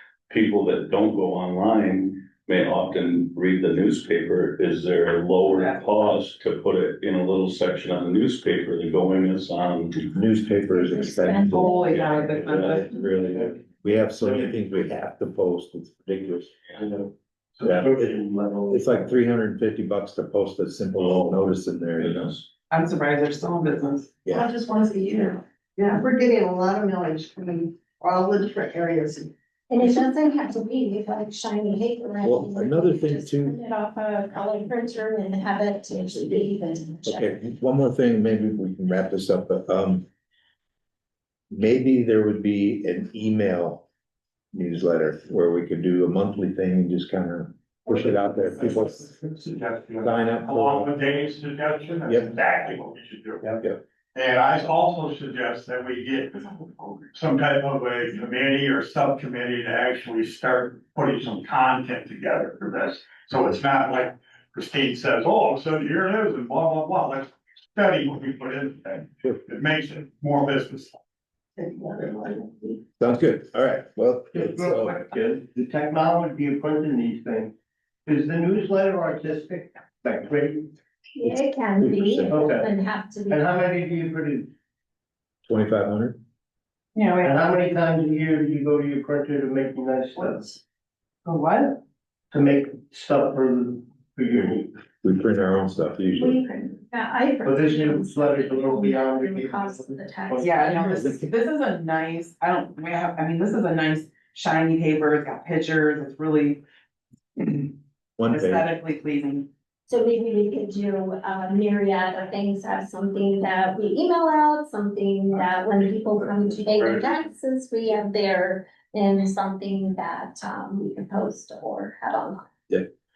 People that don't go online may often read the newspaper, is there a lower cost to put it in a little section on the newspaper than going us on? Newspaper is expensive. Holy cow, it's Yeah, expensive. it's Really, is. we have so many things we have to post, it's ridiculous. Yeah, it- It's It's like three hundred and fifty bucks to post a simple little notice in there, you know? I'm surprised they're still in business. Yeah. just once a year. Yeah, we're getting a lot of mileage from all the different areas. And it doesn't have to be like shiny paper. or Well, anything. another You thing just too- Print it off a color printer and have it actually be even. Okay, one more thing, maybe we can wrap this up, but, um, maybe there would be an email newsletter where we could do a monthly thing and just kind of push it out there. People sign up. Along for- with Dave's suggestion, that's Yep. exactly what we should do. Yep, yep. And I also suggest that we get some type of a committee or subcommittee to actually start putting some content together for this. So it's not like Christine says, oh, so here it is and blah, blah, blah, let's study what we put in there. Sure. It makes it more business. Sounds good, all right, well. Just it's, real uh, quick, kid, the technology of printing these things, is the newsletter artistic, like print, It can be, it 50%. doesn't have to be. and how many do you produce? Twenty-five hundred? Yeah, wait, And how many times a year do you go to your printer to make nice stuff, the what? to make stuff for, for your needs? We print our own stuff usually. We print, yeah, I. But this is slightly below beyond the- The cost of the tax. Yeah, no, this, this is a nice, I don't, we have, I mean, this is a nice shiny paper, it's got pictures, it's really One page, aesthetically pleasing. So maybe we could do a myriad of things, have something that we email out, something that when people come to pay their taxes, we have there. And something that um we can post or have online.